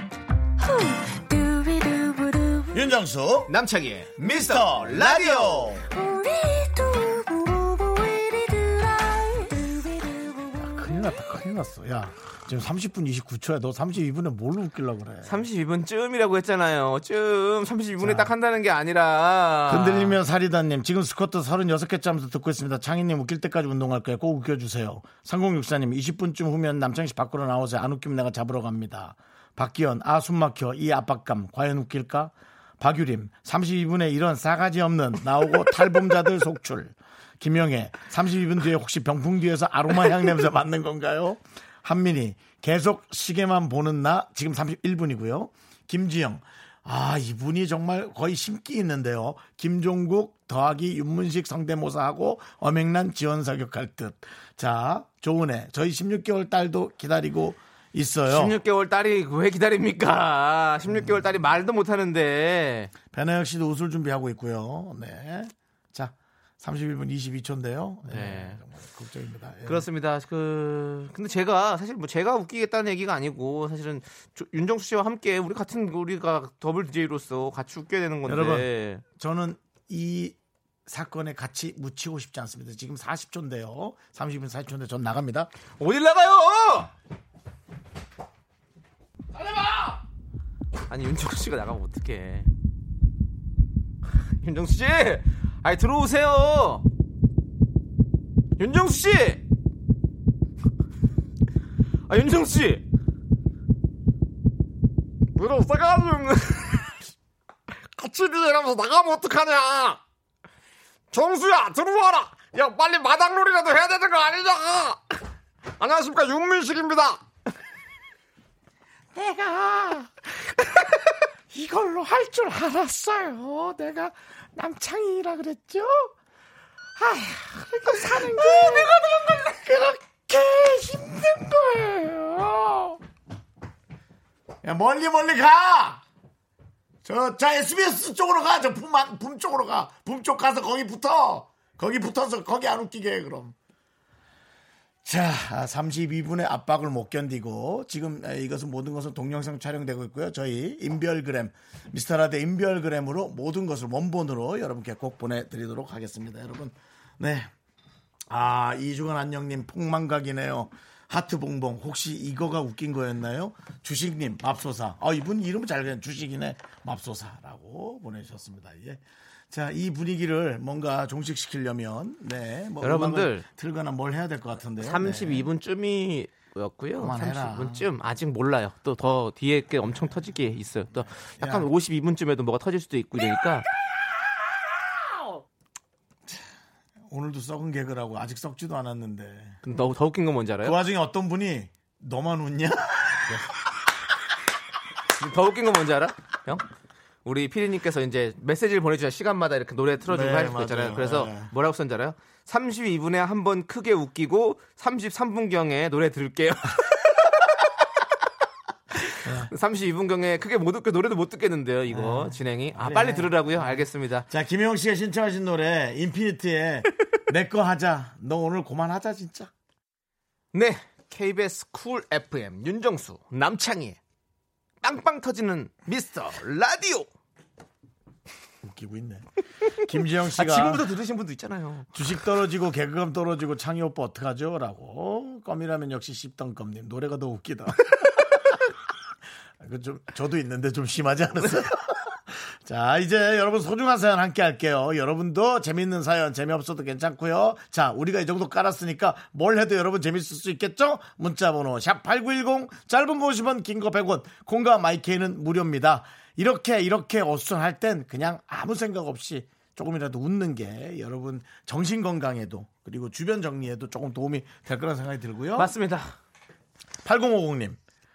윤정수, 남창희의 미스터 라디오. 두비두부부. 큰일 났다, 큰일 났어. 야, 지금 30분 29초야. 너 32분에 뭘 웃기려고 그래. 32분쯤이라고 했잖아요. 쯤 32분에 딱 한다는 게 아니라 흔들리며 사리다님 지금 스쿼트 36개째 하면서 듣고 있습니다. 창희님 웃길 때까지 운동할 거예요. 꼭 웃겨주세요. 3064님 20분쯤 후면 남창희씨 밖으로 나오세요. 안 웃기면 내가 잡으러 갑니다. 박기현 아 숨막혀 이 압박감 과연 웃길까? 박유림 32분에 이런 싸가지 없는 나오고 탈범자들 속출 김영애 32분 뒤에 혹시 병풍 뒤에서 아로마 향 냄새 맡는 건가요? 한민희 계속 시계만 보는 나 지금 31분이고요. 김지영 아 이분이 정말 거의 심기 있는데요. 김종국 더하기 윤문식 성대모사하고 어맹난 지원 사격할 듯. 자 조은혜 저희 16개월 딸도 기다리고 있어요. 16개월 딸이 왜 기다립니까? 16개월 딸이 말도 못 하는데 배나영 씨도 웃을 준비하고 있고요. 네. 자 31분 22초인데요. 네. 네. 정말 걱정입니다. 예. 그렇습니다. 그 근데 제가 사실 뭐 제가 웃기겠다는 얘기가 아니고 사실은 조- 윤정수 씨와 함께 우리 같은 우리가 더블 DJ로서 같이 웃겨야 되는 건데 여러분. 저는 이 사건에 같이 묻히고 싶지 않습니다. 지금 40초인데요. 30분 40초인데 전 나갑니다. 어딜 나가요? 아니 윤정수 씨가 나가면 어떡해? 윤정수 씨, 아니 들어오세요. 윤정수 씨, 아 윤정수 씨, 들어오세요. 같이 일하면서 나가면 어떡하냐? 정수야 들어와라. 야 빨리 마당놀이라도 해야 되는 거 아니냐? 안녕하십니까 윤민식입니다. 내가 이걸로 할 줄 알았어요. 내가 남창이라 그랬죠? 아휴, 그렇게 사는 게 내가 그렇게 힘든 거예요. 야, 멀리 멀리 가! 저, 자, SBS 쪽으로 가. 저 품, 안- 품 쪽으로 가. 품 쪽 가서 거기 붙어. 거기 붙어서 거기 안 웃기게 해, 그럼. 자, 32분의 압박을 못 견디고 지금 에, 이것은 모든 것은 동영상 촬영되고 있고요. 저희 인별그램 미스터라드 인별그램으로 모든 것을 원본으로 여러분께 꼭 보내드리도록 하겠습니다. 여러분, 네. 아 이주간 안녕님 폭망각이네요. 하트 봉봉 혹시 이거가 웃긴 거였나요? 주식님 맙소사. 아 이분 이름은 잘 그냥 주식이네 맙소사라고 보내주셨습니다. 예. 자, 이 분위기를 뭔가 종식시키려면 네, 뭐 여러분들, 틀거나 뭘 해야 될 것 같은데요. 네. 32분쯤이었고요. 그만해라. 32분쯤 아직 몰라요. 또 더 뒤에 게 엄청 터지게 있어요. 또 약간 52분쯤에도 뭐가 터질 수도 있고 이러니까 오늘도 썩은 개그라고 아직 썩지도 않았는데 더, 더 웃긴 건 뭔지 알아요? 그 와중에 어떤 분이 너만 웃냐? 더 웃긴 건 뭔지 알아? 형? 우리 피디님께서 이제 메시지를 보내주는 시간마다 이렇게 노래 틀어주고 네, 할수 있잖아요. 맞아요. 그래서 네. 뭐라고 썼는지 알아요? 32분에 한 번 크게 웃기고 33분경에 노래 들을게요. 32분경에 크게 못 웃겨 노래도 못 듣겠는데요. 이거 진행이. 아 빨리 들으라고요? 알겠습니다. 자, 김영 씨가 신청하신 노래 인피니트의 내 거 하자. 너 오늘 그만하자 진짜. 네, KBS 쿨 FM 윤정수 남창희 빵빵 터지는 미스터 라디오. 웃기고 있네. 김지영 아, 씨가 지금부터 들으신 분도 있잖아요. 주식 떨어지고 개그감 떨어지고 창희 오빠 어떡하죠? 라고 껌이라면 역시 씹던 껌님 노래가 더 웃기다. 그 좀 저도 있는데 좀 심하지 않았어요? 자 이제 여러분 소중한 사연 함께 할게요. 여러분도 재밌는 사연 재미없어도 괜찮고요. 자 우리가 이 정도 깔았으니까 뭘 해도 여러분 재밌을 수 있겠죠? 문자번호 샵 #8910 짧은 거 50원, 긴 거 100원, 콩과 마이케이는 무료입니다. 이렇게 이렇게 어수선할 땐 그냥 아무 생각 없이 조금이라도 웃는 게 여러분 정신 건강에도 그리고 주변 정리에도 조금 도움이 될 거라는 생각이 들고요. 맞습니다. 8050님.